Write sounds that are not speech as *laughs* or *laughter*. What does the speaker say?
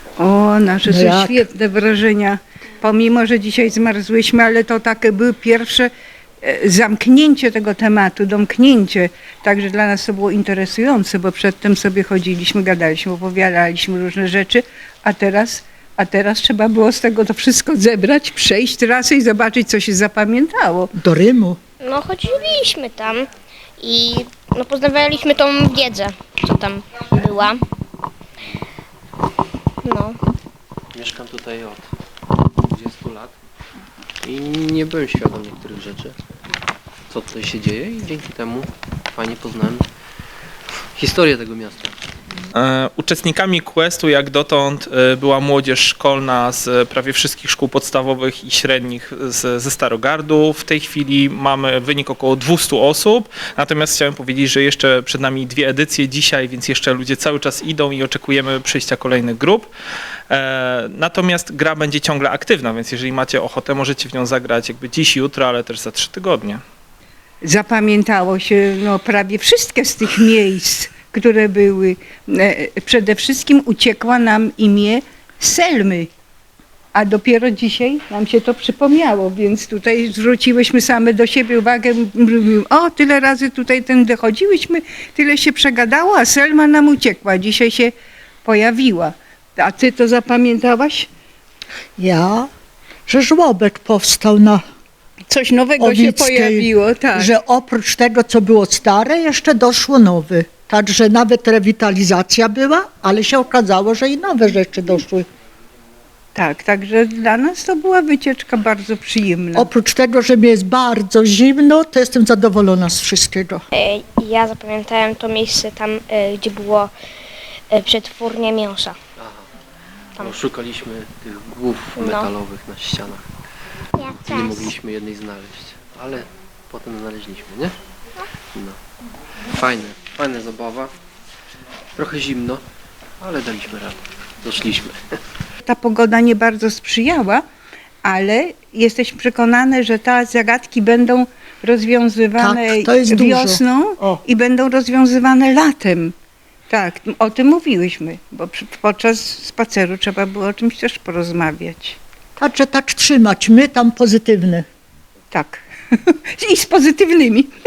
O, nasze No są jak? świetne wrażenia. Pomimo, że dzisiaj zmarzłyśmy, ale to takie były pierwsze e, zamknięcie tego tematu, domknięcie. Także dla nas to było interesujące, bo przedtem sobie chodziliśmy, gadaliśmy, opowiadaliśmy różne rzeczy, a teraz, a teraz trzeba było z tego to wszystko zebrać, przejść trasę i zobaczyć, co się zapamiętało. Do Rymu. No chodziliśmy tam i no, poznawaliśmy tą wiedzę, co tam była. No, Mieszkam tutaj od 20 lat i nie byłem świadom niektórych rzeczy, co tutaj się dzieje i dzięki temu fajnie poznałem historię tego miasta. E, Uczestnikami questu jak dotąd e, była młodzież szkolna z prawie wszystkich szkół podstawowych i średnich z, ze Starogardu. W tej chwili mamy wynik około 200 osób, natomiast chciałem powiedzieć, że jeszcze przed nami dwie edycje dzisiaj, więc jeszcze ludzie cały czas idą i oczekujemy przyjścia kolejnych grup. E, Natomiast gra będzie ciągle aktywna, więc jeżeli macie ochotę, możecie w nią zagrać jakby dziś, jutro, ale też za trzy tygodnie. zapamiętało się no, prawie wszystkie z tych miejsc, które były. E, Przede wszystkim uciekła nam imię Selmy. A dopiero dzisiaj nam się to przypomniało, więc tutaj zwróciłyśmy same do siebie uwagę. mówimy, O, tyle razy tutaj tędy chodziłyśmy, tyle się przegadało, a Selma nam uciekła. Dzisiaj się pojawiła. A ty to zapamiętałaś? Ja, że żłobek powstał na Coś nowego się Owickiej, pojawiło, tak. że oprócz tego, co było stare, jeszcze doszło nowe. Także nawet rewitalizacja była, ale się okazało, że i nowe rzeczy doszły. Tak, także dla nas to była wycieczka bardzo przyjemna. Oprócz tego, że mi jest bardzo zimno, to jestem zadowolona z wszystkiego. e, ja zapamiętałem to miejsce tam, e, gdzie było e, przetwórnia mięsa. Aha. Tam. Bo szukaliśmy tych głów No. metalowych na ścianach. Ja Nie mogliśmy jednej znaleźć, ale potem znaleźliśmy, nie? No. Fajne, fajna zabawa. Trochę zimno, ale daliśmy radę. Doszliśmy. Ta pogoda nie bardzo sprzyjała, ale jesteśmy przekonane, że te zagadki będą rozwiązywane Tak, to jest dużo. wiosną O. i będą rozwiązywane latem. Tak, o tym mówiłyśmy, bo przy- podczas spaceru trzeba było o czymś też porozmawiać. Także tak trzymać, my tam pozytywne. Tak. *laughs* I z pozytywnymi.